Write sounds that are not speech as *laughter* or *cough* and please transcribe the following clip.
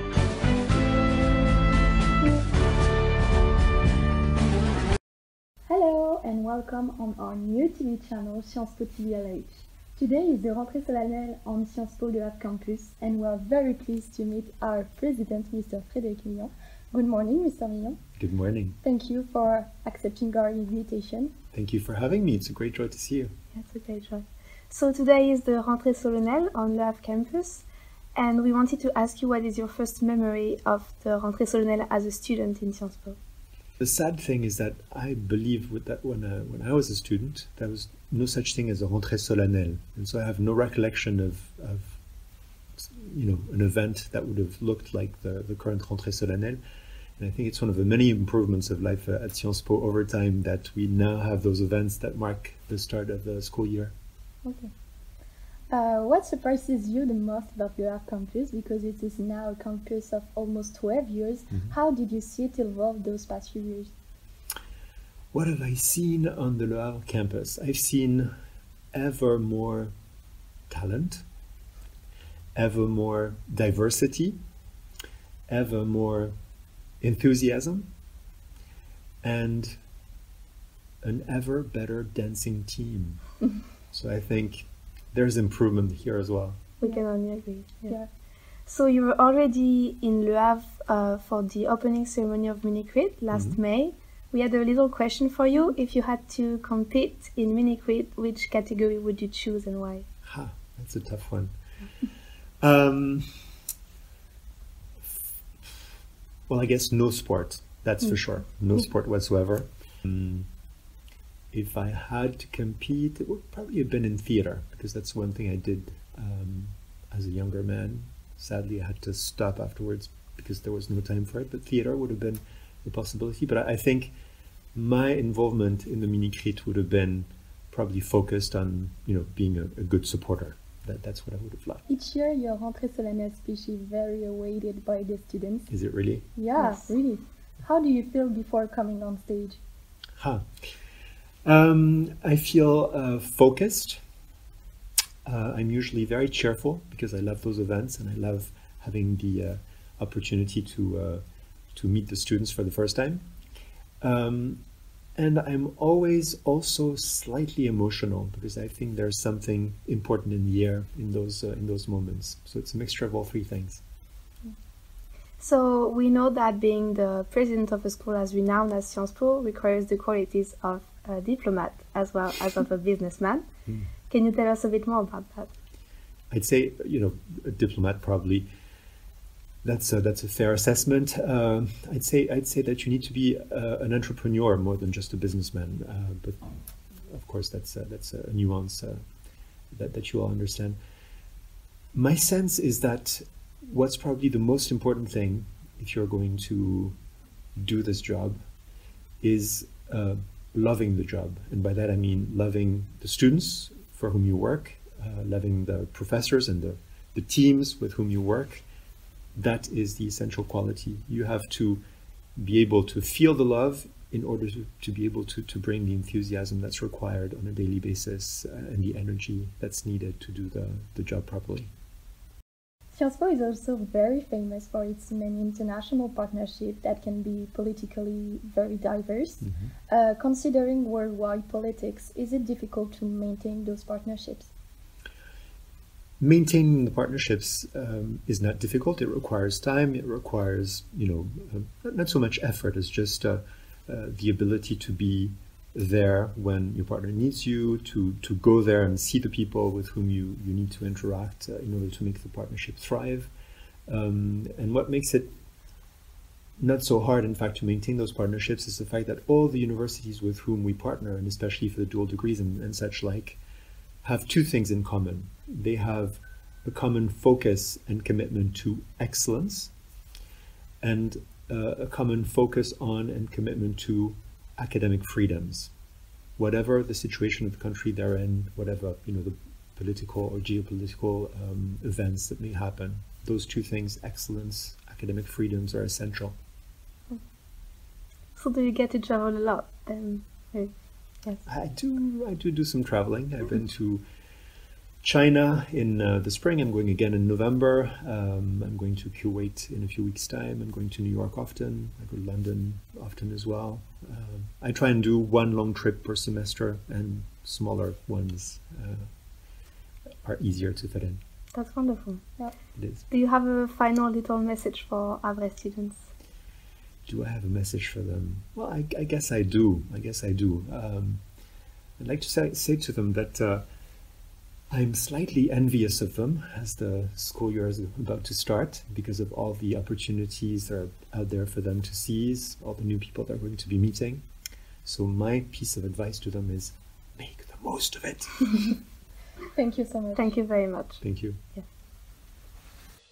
Hello and welcome on our new TV channel Sciences Po TVLH. Today is the rentrée solennelle on Sciences Po Le Havre campus and we are very pleased to meet our president, Mr. Frédéric Millon. Good morning, Mr. Mion. Good morning. Thank you for accepting our invitation. Thank you for having me. It's a great joy to see you. It's a great joy. So today is the rentrée solennelle on Havre campus and we wanted to ask you what is your first memory of the rentrée solennelle as a student in Sciences Po? The sad thing is that I believe with that when I, when I was a student, there was no such thing as a rentrée solennelle, and so I have no recollection of, of you know an event that would have looked like the, the current rentrée solennelle. And I think it's one of the many improvements of life at Sciences Po over time that we now have those events that mark the start of the school year. Okay. Uh, what surprises you the most about your campus? Because it is now a campus of almost 12 years. Mhm. How did you see it evolve those past few years? What have I seen on the Le Havre campus? I've seen ever more talent, ever more diversity, ever more enthusiasm, and an ever better dancing team. *laughs* so I think there's improvement here as well. We can only agree. Yeah. So you were already in Le Havre uh, for the opening ceremony of Minicrit last Mhm. May. We had a little question for you. If you had to compete in Minicrit, which category would you choose and why? Ha, that's a tough one. Um, well, I guess no sport. That's for Mm. sure. No sport whatsoever. Mm, if I had to compete, it would probably have been in theater because that's one thing I did um, as a younger man. Sadly, I had to stop afterwards because there was no time for it. But theater would have been a possibility. But I, I think my involvement in the mini crit would have been probably focused on you know being a, a good supporter. That that's what I would have liked. Each year, your rentrée solennelle speech is very awaited by the students. Is it really? Yeah, Yes. really. How do you feel before coming on stage? Huh. Um, I feel uh, focused. Uh, I'm usually very cheerful because I love those events and I love having the uh, opportunity to uh, to meet the students for the first time. Um, and I'm always also slightly emotional because I think there's something important in the air in those uh, in those moments. So it's a mixture of all three things. So we know that being the president of a school as renowned as Sciences Po requires the qualities of a diplomat as well as of a businessman. Hmm. Can you tell us a bit more about that? I'd say, you know, a diplomat probably. That's a, that's a fair assessment. Uh, I'd say I'd say that you need to be uh, an entrepreneur more than just a businessman. Uh, but of course, that's a, that's a nuance uh, that that you all understand. My sense is that what's probably the most important thing if you're going to do this job is uh, loving the job, and by that I mean loving the students for whom you work, uh, loving the professors and the, the teams with whom you work. That is the essential quality. You have to be able to feel the love in order to, to be able to, to bring the enthusiasm that's required on a daily basis uh, and the energy that's needed to do the, the job properly. Sciences Po is also very famous for its many international partnerships that can be politically very diverse. Uh, considering worldwide politics, is it difficult to maintain those partnerships? Maintaining the partnerships um, is not difficult. It requires time. It requires, you know, uh, not so much effort as just uh, uh, the ability to be there when your partner needs you, to to go there and see the people with whom you you need to interact uh, in order to make the partnership thrive. Um, and what makes it not so hard, in fact, to maintain those partnerships is the fact that all the universities with whom we partner, and especially for the dual degrees and, and such like, have two things in common. They have a common focus and commitment to excellence, and uh, a common focus on and commitment to academic freedoms. Whatever the situation of the country they're in, whatever you know the political or geopolitical um, events that may happen, those two things, excellence, academic freedoms, are essential. So do you get to travel a lot then? Yes. I do. I do do some traveling. I've been to China in uh, the spring. I'm going again in November. Um, I'm going to Kuwait in a few weeks' time. I'm going to New York often. I go to London often as well. Um, I try and do one long trip per semester, and smaller ones uh, are easier to fit in. That's wonderful. It is. Do you have a final little message for Havre students? Do I have a message for them? Well, I, I guess I do. I guess I do. Um, I'd like to say, say to them that uh, I'm slightly envious of them as the school year is about to start because of all the opportunities that are out there for them to seize, all the new people they're going to be meeting. So, my piece of advice to them is make the most of it. *laughs* Thank you so much. Thank you very much. Thank you. Yes.